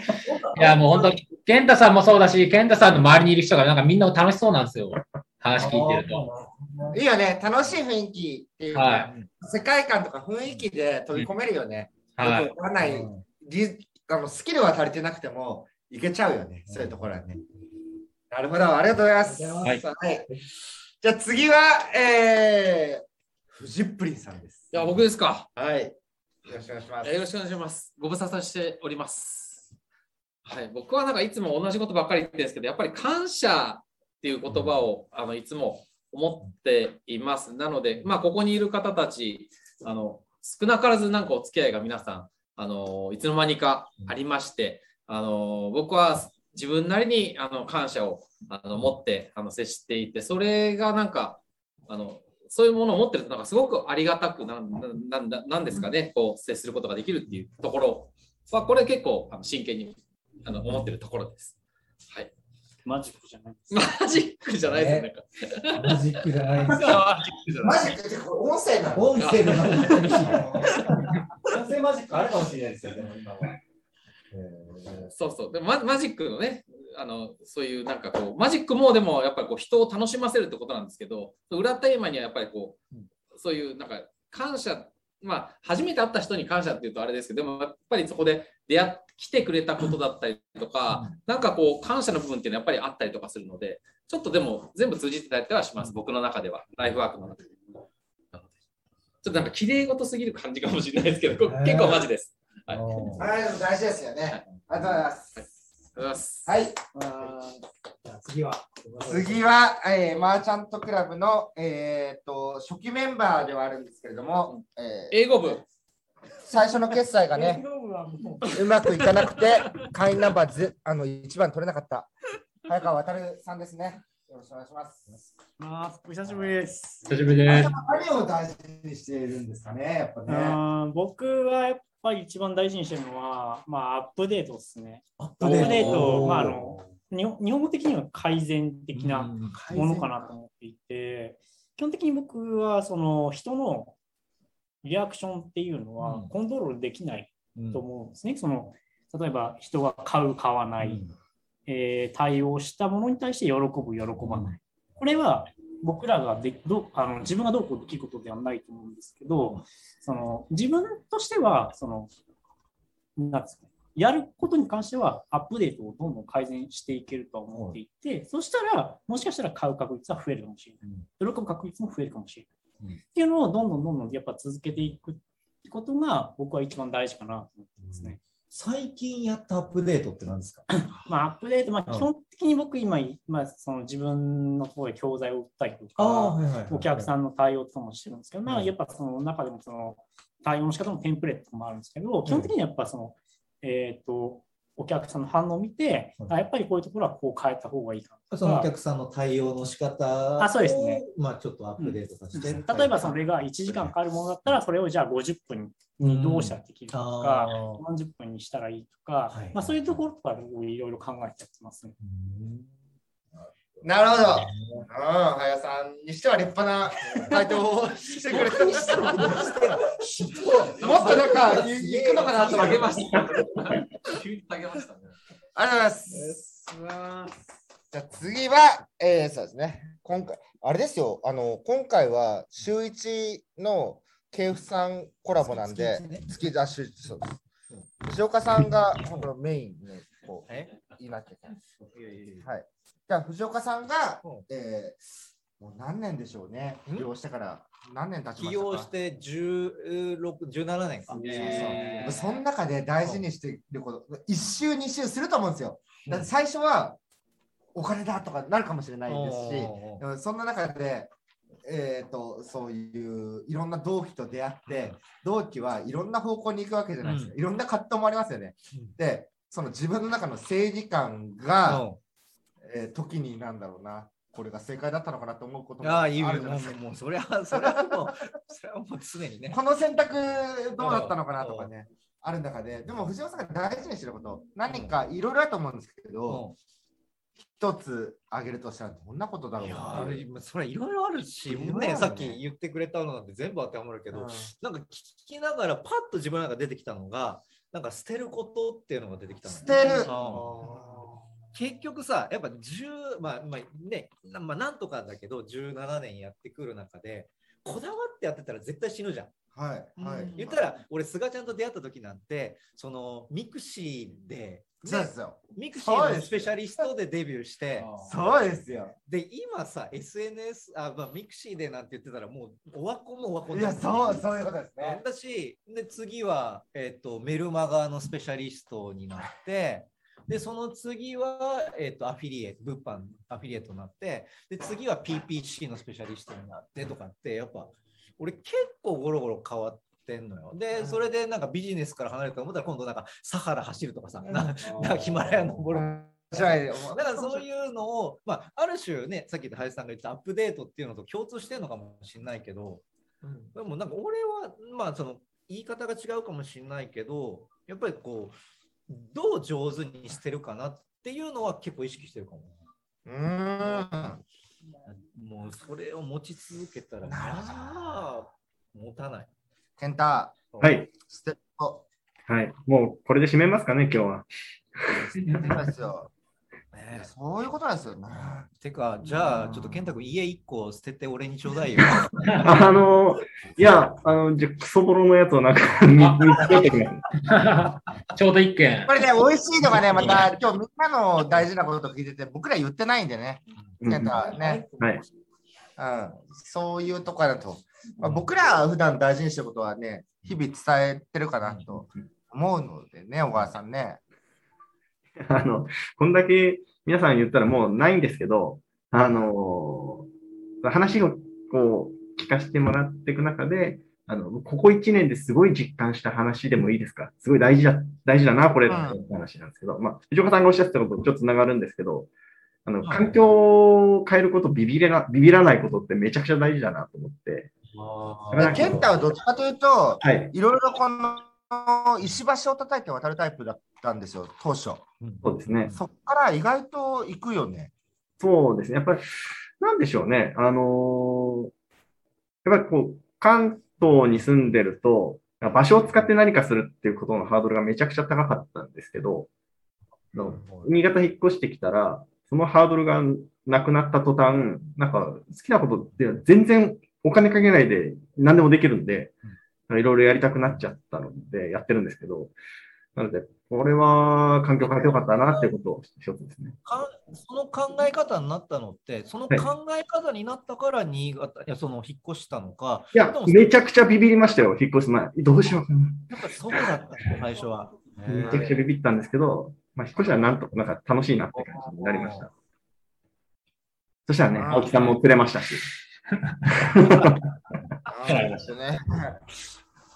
いや、もう本当、健太さんもそうだし、健太さんの周りにいる人がなんかみんな楽しそうなんですよ。話聞いてると。いいよね、楽しい雰囲気っていうか、は世界観とか雰囲気で飛び込めるよね。はい。よくわからないリあのスキルは足りてなくてもいけちゃうよね、そういうところはね。なるほど、ありがとうございます。はいはいじゃあ次は、えー、フジップリンさんです。いや、僕ですか。はい。よろしくお願いします。よろしくお願いします。ご無沙汰しております。はい、僕はなんかいつも同じことばっかり言ってるんですけど、やっぱり感謝っていう言葉をあのいつも思っています。なので、まあ、ここにいる方たち、あの少なからずなんかお付き合いが皆さん、あのいつの間にかありまして、あの僕は自分なりにあの感謝をあの持ってあの接していて、それがなんか、あのそういうものを持ってるとなんかすごくありがたくなんなんなんなんですかね、こう接することができるっていうところは、これ結構あの真剣にあの思ってるところです。はい。マジックじゃないです。マジックじゃないですね。なんか マジックじゃないです。マジックじゃないマジックって音声なの？音声でなんか男性マジックあるかもしれないですよ、でも今は。そうそう。でもママジックのね、あのそういうなんかこう、マジックもでもやっぱりこう人を楽しませるってことなんですけど、裏テーマにはやっぱりこう、そういうなんか感謝、まあ、初めて会った人に感謝っていうとあれですけど、でもやっぱりそこで出会っ来てくれたことだったりとか、なんかこう、感謝の部分っていうのはやっぱりあったりとかするので、ちょっとでも全部通じてたりはします、僕の中では、ライフワークの中で。ちょっとなんか綺麗事すぎる感じかもしれないですけど、こ結構マジです。はい。大事ですよね。ありがとうございます。ございます。はい。じゃあ次は。次は、えー、マーチャントクラブの、えー、と初期メンバーではあるんですけれども、えー英語部。最初の決済がね、うまくいかなくて、会員ナンバーぜあの1番取れなかった、早川渉さんですね。よろしくお願いします。あーお久しぶりです。久しぶりです。何を大事にしているんですかね、やっぱね。僕はやっぱり一番大事にしてるのは、まあ、アップデートですね。アップデート、まあ、あの日本日本語的には改善的なものかなと思っていて、基本的に僕はその人のリアクションっていうのはうんコントロールできないうんと思うんですね。その例えば人が買う、買わない、えー対応したものに対して喜ぶ、喜ばない。これは僕らがでどあの自分がどうこうできることではないと思うんですけど、その自分としてはそのなんですかねやることに関してはアップデートをどんどん改善していけるとは思っていて、そしたらもしかしたら買う確率は増えるかもしれない。喜ぶ確率も増えるかもしれない。っていうのをどんどんどんどんやっぱ続けていくってことが僕は一番大事かなと思ってますね。最近やったアップデートって何ですか？まあ、アップデート、まあ、うん。基本的に僕今、まあ、その自分のところで教材を売ったりとか。お客さんの対応とかもしてるんですけど、まあ、うんやっぱその中でもその対応の仕方のテンプレートもあるんですけど、基本的にはやっぱその、えっ、と、お客さんの反応を見て、うん。あやっぱりこういうところはこう変えた方がいいかなとそのおか、客さんの対応の仕方をあそうですね。まあちょっとアップデートさせて。例えばそれが1時間かかるものだったら、それをじゃあ50分にどうしたらできるかとか、あ40分にしたらいいとか、はいまあ、そういうところとかいろいろ考えてやってますね。なるほど。うん、林さんにしては立派な回答をしてくれてました。もっとなんか行くのかなと思って下げました。急に下げましたね。ありがとうございます。じゃあ次は、えー、そうですね。今回、あれですよ、あの、今回は週一の系譜さんコラボなんで、月出し、そうです。藤岡さんがこのメインにこう言いなきゃいけない。はい。じゃあ藤岡さんが、えー、もう何年でしょうね。起業してから何年経ちま起したか？業して16、17年か。そうその中で大事にしていること、一周、二周すると思うんですよ。だって最初はお金だとかなるかもしれないですし、そんな中で、えー、とそういういろんな同期と出会って、同期はいろんな方向に行くわけじゃないですか。いろんな葛藤もありますよね。で、その自分の中の正義感が、えー時になんだろうな、これが正解だったのかなと思うこともあ。るじゃないですか。もう、それは、それはもう、それはもう常にね。この選択どうだったのかなとかね、ある中で、でも藤尾さんが大事にしてること、何かいろいろあると思うんですけど、一つ挙げるとしたらどんなことだろう？いやそれいろいろあるし、ね。ね、さっき言ってくれたのなんて全部当てはまるけど、うん。なんか聞きながらパッと自分の中で出てきたのが、なんか捨てることっていうのが出てきたの、捨てる。うん結局さ、やっぱ10、まあ、まあね、なまあ、なんとかだけど、17年やってくる中で、こだわってやってたら絶対死ぬじゃん。はい、はい。言ったら、俺、菅ちゃんと出会った時なんて、そのミクシーで、そうですよ。ミクシーのスペシャリストでデビューして、そうですよ。で、今さ、SNS、あ、まあ、ミクシーでなんて言ってたら、もう、オワコンもオワコンいや、そう、そういうことですね。だし、で、次は、えっ、と、メルマガのスペシャリストになって、で、その次は、えっ、と、アフィリエイト、物販アフィリエイトになって、で、次は PPC のスペシャリストになってとかって、やっぱ、俺結構ゴロゴロ変わってんのよ。で、それでなんかビジネスから離れると思ったら、今度なんかサハラ走るとかさ、んかヒマラヤ登る。だからそういうのを、まあ、ある種ね、さっき林さんが言ったアップデートっていうのと共通してるのかもしれないけど、でもなんか俺は、まあその言い方が違うかもしれないけど、やっぱりこう、どう上手に捨てるかなっていうのは結構意識してるかも。うん。もうそれを持ち続けたら、まあ、持たない。ケンタ、はい。捨てるこはい。もうこれで締めますかね、今日は。とですよ。そういうことなんですよね。てか、じゃあ、ちょっと健太君、家1個捨てて俺にちょうだいよ。あの、いや、あの、じゃあクソボロのやつをなんか見見つけてきます。ちょうど一件。これね、美味しいのがね、また今日みんなの大事なこと聞いてて、僕ら言ってないんでね。ケンタはね。はい。うん、そういうとこだと。まあ、僕ら普段大事にしてることはね、日々伝えてるかなと思うのでね、小川さんね。あの、こんだけ皆さん言ったらもうないんですけど、あの話をこう聞かせてもらっていく中で、あの、ここ1年ですごい実感した話でもいいですか？すごい大事だ、大事だな、これ、って話なんですけど、まあ、藤岡さんがおっしゃってたこととちょっとつながるんですけど、あの、環境を変えること、ビビれな、ビビらないことってめちゃくちゃ大事だなと思って。ケンタはどっちかというと、はい。いろいろこの石橋を叩いて渡るタイプだったんですよ、当初。そうですね。そこから意外と行くよね。そうですね。やっぱり、なんでしょうね。あのーやっぱりこう、関東に住んでると、場所を使って何かするっていうことのハードルがめちゃくちゃ高かったんですけど、新潟引っ越してきたら、そのハードルがなくなった途端、なんか好きなことって全然お金かけないで何でもできるんで、いろいろやりたくなっちゃったのでやってるんですけど、なので、これは環境変えてよかったなっていうことを一つですね。かその考え方になったのって、その考え方になったから新潟、いやその引っ越したのか、いやめちゃくちゃビビりましたよ、引っ越す前。どうしようかな。やっぱそうだったんだ、最初は。めちゃくちゃビビったんですけど、まあ、引っ越しはなんとかなんか楽しいなって感じになりました。そしたらね、青木さんも釣れましたし。そうですね。